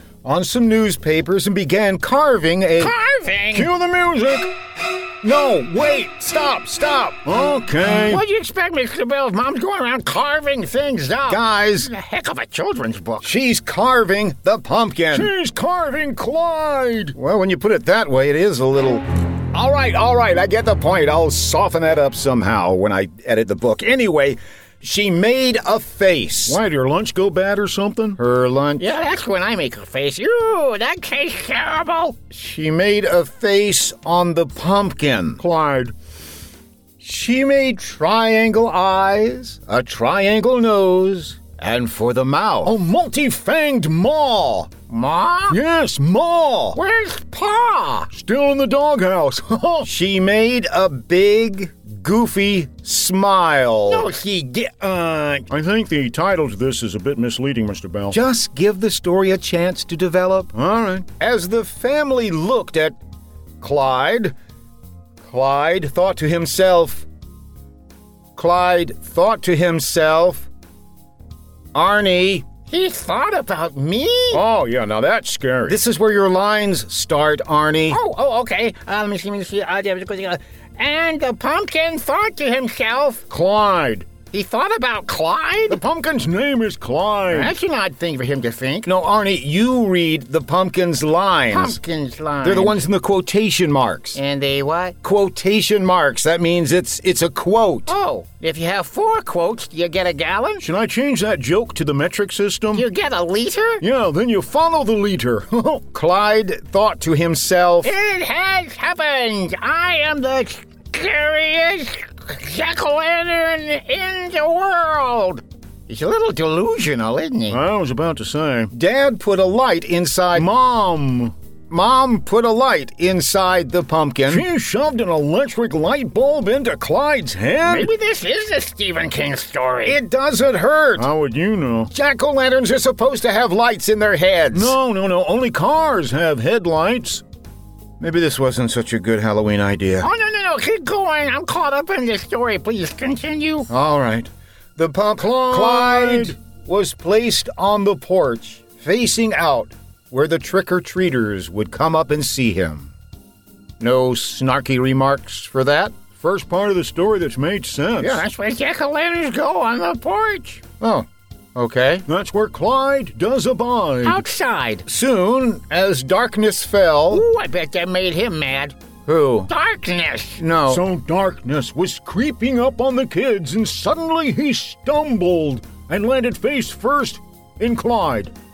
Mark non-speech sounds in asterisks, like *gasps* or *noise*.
on some newspapers and began carving a. Carving? Cue the music. *gasps* No, wait, stop, stop. Okay. What do you expect, Mr. Bill, if Mom's going around carving things up? Guys, It's a heck of a children's book. she's carving the pumpkin. She's carving Clyde. Well, when you put it that way, it is a little. All right, all right, I get the point. I'll soften that up somehow when I edit the book. Anyway, she made a face. Why, did your lunch go bad or something? Her lunch. Yeah, that's when I make a face. Ew, that tastes terrible. She made a face on the pumpkin. Clyde. She made triangle eyes, a triangle nose, and for the mouth. A multi-fanged maw. Ma? Yes, maw. Where's Pa? Still in the doghouse. *laughs* She made a big, goofy smile. No, she did. Uh, I think the title to this is a bit misleading, Mr. Bell. Oh. Just give the story a chance to develop. All right. As the family looked at Clyde, Clyde thought to himself, Clyde thought to himself, Arnie, he thought about me? Oh, yeah, now that's scary. this is where your lines start, Arnie. Oh, oh, okay. Uh, let me see, let me see. Uh, there was a good- uh, And the pumpkin thought to himself, Clyde. he thought about The Clyde? pumpkin's name is Clyde. That's an odd thing for him to think. No, Arnie, you read the pumpkin's lines. Pumpkin's line. They're the ones in the quotation marks. And they what? Quotation marks. That means it's it's a quote. Oh, if you have four quotes, do you get a gallon? Should I change that joke to the metric system? You get a liter? Yeah, then you follow the leader. *laughs* Oh, Clyde thought to himself, It has happened. I am the scariest jack o' lantern in the world. He's a little delusional, isn't he? I was about to say. Dad put a light inside. Mom! Mom put a light inside the pumpkin. She shoved an electric light bulb into Clyde's head? Maybe this is a Stephen King story. It doesn't hurt. How would you know? Jack o' lanterns are supposed to have lights in their heads. Oh, No, no, no. Only cars have headlights. Maybe this wasn't such a good Halloween idea. oh, no, no, no. Keep going. I'm caught up in this story. Please continue. All right. The pump Clyde! Clyde was placed on the porch, facing out, where the trick or treaters would come up and see him. No snarky remarks for that? First part of the story that's made sense. Yeah, that's where jack o' lanterns go on the porch. Oh, okay. That's where Clyde does abide. Outside. Soon as darkness fell, Ooh, I bet that made him mad. who? Darkness. No. So darkness was creeping up on the kids, and suddenly he stumbled and landed face first in Clyde.